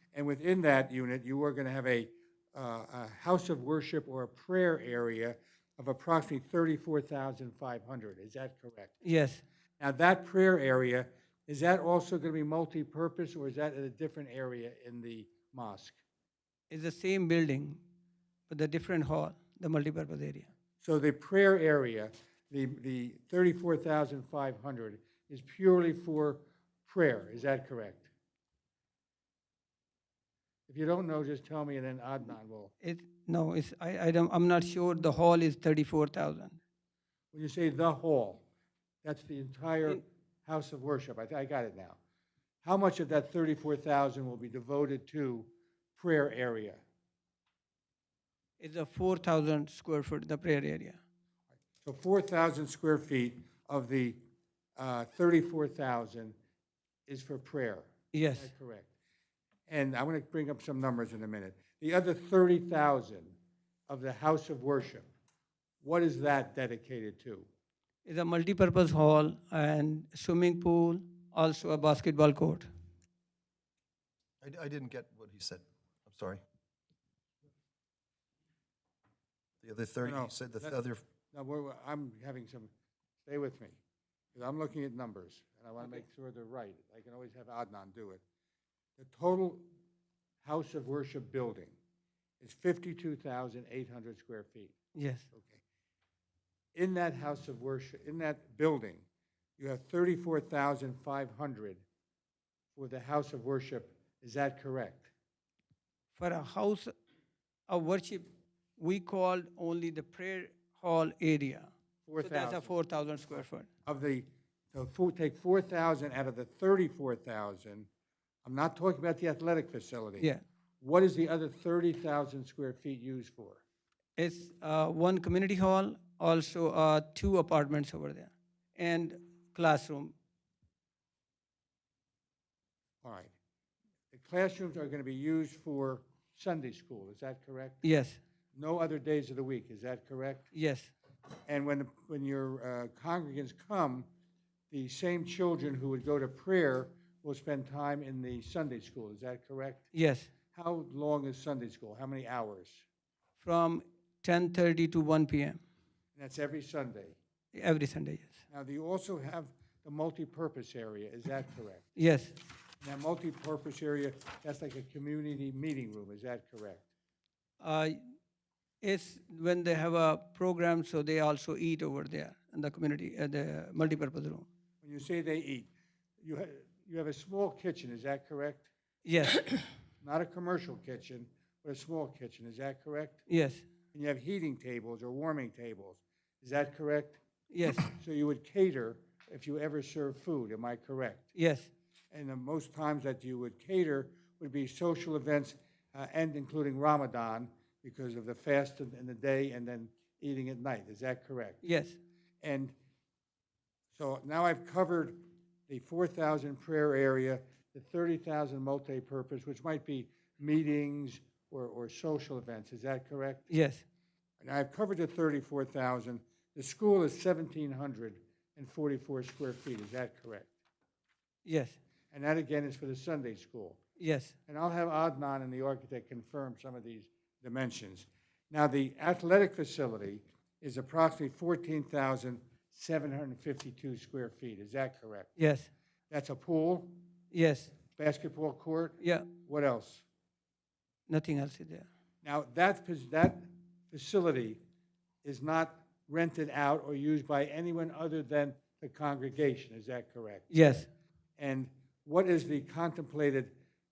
And within that unit, you are going to have a, uh, a house of worship or a prayer area of approximately 34,500, is that correct? yes. Now, that prayer area, is that also going to be multi-purpose, or is that at a different area in the mosque? It's the same building, but the different hall, the multipurpose area. So the prayer area, the, the 34,500 is purely for prayer, is that correct? If you don't know, just tell me, and then Adnan will. It, no, it's, I, I don't, I'm not sure the hall is thirty-four thousand. When you say the hall, that's the entire In- house of worship. I, I got it now. How much of that 34,000 will be devoted to prayer area? It's a four thousand square foot, the prayer area. So 4,000 square feet of the uh, 34,000 is for prayer. Yes, Is that correct? And I'm going to bring up some numbers in a minute. The other 30,000 of the house of worship, what is that dedicated to? it's a multipurpose hall and swimming pool, also a basketball court. I, d- I didn't get what he said. I'm sorry. The other 30, no, he said the that- other, Now, we're, we're- I'm having some, stay with me, because I'm looking at numbers, and I want to make sure they're right. I can always have Adnan do it. The total house of worship building is 52,800 square feet. Yes, Okay. In that house of worship, in that building, you have 34,500 for the house of worship. Is that correct? for a house of worship, we called only the prayer hall area. So that's 4,000. a four thousand square foot. of the, so four, take four thousand out of the thirty-four thousand. I'm not talking about the athletic facility. Yeah, What is the other thirty thousand square feet used for? it's uh, one community hall, also uh, two apartments over there, and classroom. All right. The classrooms are going to be used for Sunday school, is that correct? Yes, No other days of the week, is that correct? yes, And when, when your uh, congregants come, the same children who would go to prayer will spend time in the Sunday school, is that correct? yes. How long is Sunday school? How many hours? From ten thirty to one p.m. And that's every Sunday. every Sunday. Now, do you also have the multipurpose area, is that correct? Yes, yes. Now, multipurpose area, that's like a community meeting room, is that correct? Uh, it's when they have a program, so they also eat over there in the community, uh, the multipurpose room. When you say they eat, you, ha- you have a small kitchen, is that correct? Yes, Not a commercial kitchen, but a small kitchen, is that correct? yes, And you have heating tables or warming tables, is that correct? yes, So you would cater if you ever serve food, am I correct? yes, And the most times that you would cater would be social events uh, and including Ramadan because of the fast in in the day and then eating at night. Is that correct? yes, And so now I've covered the 4,000 prayer area, the 30,000 multi-purpose, which might be meetings or, or social events. Is that correct? yes, And I've covered the 34,000. The school is 1,744 square feet. Is that correct? yes, And that again is for the Sunday school. yes. And I'll have Adnan and the architect confirm some of these dimensions. Now, the athletic facility is approximately 14,752 square feet. Is that correct? Yes, That's a pool, yes, basketball court, yeah, what else? nothing else is there. Now, that, fac- that facility is not rented out or used by anyone other than the congregation. Is that correct? Yes, And what is the contemplated,